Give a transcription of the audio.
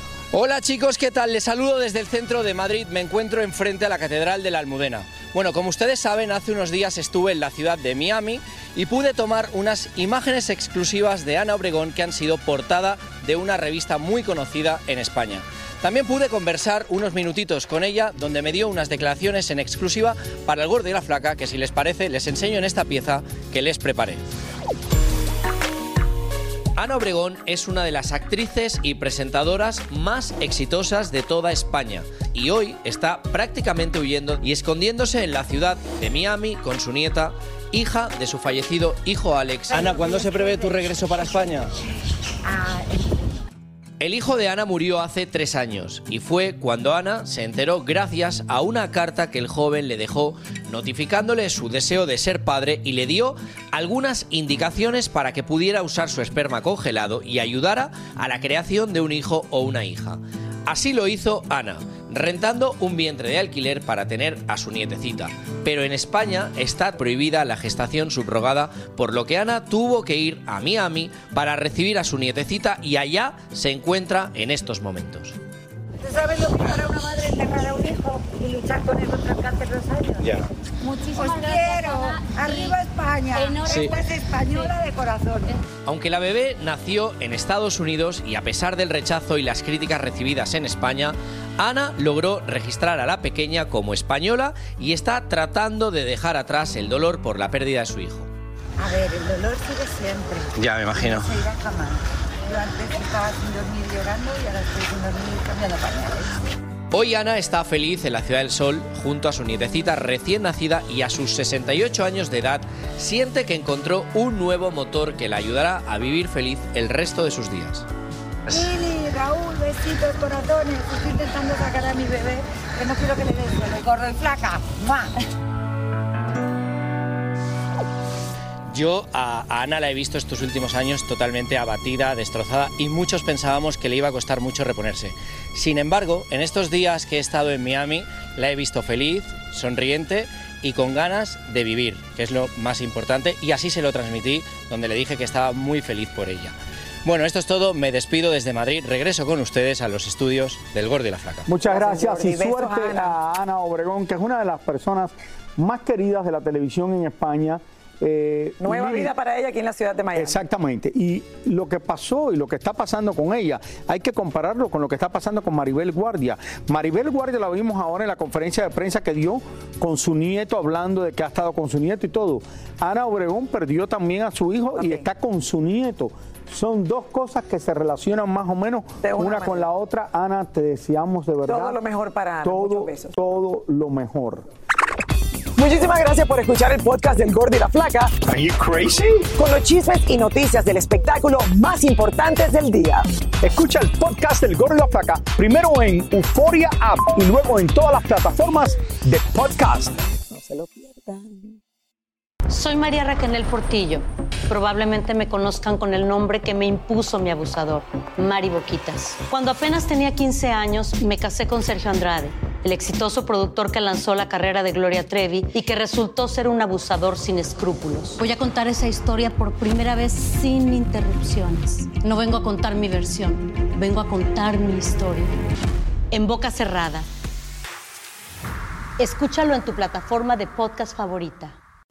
Hola chicos, ¿qué tal? Les saludo desde el centro de Madrid, me encuentro enfrente a la Catedral de la Almudena. Bueno, como ustedes saben, hace unos días estuve en la ciudad de Miami y pude tomar unas imágenes exclusivas de Ana Obregón que han sido portada de una revista muy conocida en España. También pude conversar unos minutitos con ella donde me dio unas declaraciones en exclusiva para el gordo y la flaca que si les parece les enseño en esta pieza que les preparé. Ana Obregón es una de las actrices y presentadoras más exitosas de toda España y hoy está prácticamente huyendo y escondiéndose en la ciudad de Miami con su nieta, hija de su fallecido hijo Alex. Ana, ¿cuándo se prevé tu regreso para España? El hijo de Ana murió hace tres años y fue cuando Ana se enteró gracias a una carta que el joven le dejó notificándole su deseo de ser padre y le dio algunas indicaciones para que pudiera usar su esperma congelado y ayudara a la creación de un hijo o una hija. Así lo hizo Ana, rentando un vientre de alquiler para tener a su nietecita. Pero en España está prohibida la gestación subrogada, por lo que Ana tuvo que ir a Miami para recibir a su nietecita y allá se encuentra en estos momentos. ¿Tú sabes lo que para una madre enterrar a un hijo y luchar con el contra el cáncer dos años? Ya. Muchísimas Os quiero. Arriba España. Sí. Eres española de corazón. Aunque la bebé nació en Estados Unidos y a pesar del rechazo y las críticas recibidas en España, Ana logró registrar a la pequeña como española y está tratando de dejar atrás el dolor por la pérdida de su hijo. A ver, el dolor sigue siempre. Ya, me imagino. No se irá jamás. Yo antes estaba sin dormir llorando y ahora estoy sin dormir cambiando pañales. Hoy Ana está feliz en la Ciudad del Sol junto a su nietecita recién nacida y a sus 68 años de edad siente que encontró un nuevo motor que la ayudará a vivir feliz el resto de sus días. Lili, Raúl, besitos, corazones. Estoy intentando sacar a mi bebé, que no quiero que le des gordo y flaca. ¡Mua! Yo a a Ana la he visto estos últimos años totalmente abatida, destrozada y muchos pensábamos que le iba a costar mucho reponerse. Sin embargo, en estos días que he estado en Miami, la he visto feliz, sonriente y con ganas de vivir, que es lo más importante, y así se lo transmití, donde le dije que estaba muy feliz por ella. Bueno, esto es todo, me despido desde Madrid, regreso con ustedes a los estudios del Gordo y la Flaca. Muchas gracias y suerte a Ana. a Ana Obregón, que es una de las personas más queridas de la televisión en España. Eh, Nueva Lili, vida para ella aquí en la ciudad de Miami. Exactamente. Y lo que pasó y lo que está pasando con ella, hay que compararlo con lo que está pasando con Maribel Guardia. Maribel Guardia la vimos ahora en la conferencia de prensa que dio con su nieto, hablando de que ha estado con su nieto y todo. Ana Obregón perdió también a su hijo y está con su nieto. Son dos cosas que se relacionan más o menos una, con la otra. Ana, te deseamos de verdad Todo lo mejor para Ana. todo, Muchos besos. todo lo mejor. Muchísimas gracias por escuchar el podcast del Gordo y la Flaca. Are you crazy? Con los chismes y noticias del espectáculo más importantes del día. Escucha el podcast del Gordo y la Flaca primero en Euforia App y luego en todas las plataformas de podcast. No se lo pierdan. Soy María Raquel Portillo. Probablemente me conozcan con el nombre que me impuso mi abusador, Mari Boquitas. Cuando apenas tenía 15 años, me casé con Sergio Andrade, el exitoso productor que lanzó la carrera de Gloria Trevi y que resultó ser un abusador sin escrúpulos. Voy a contar esa historia por primera vez sin interrupciones. No vengo a contar mi versión, vengo a contar mi historia. En boca cerrada. Escúchalo en tu plataforma de podcast favorita.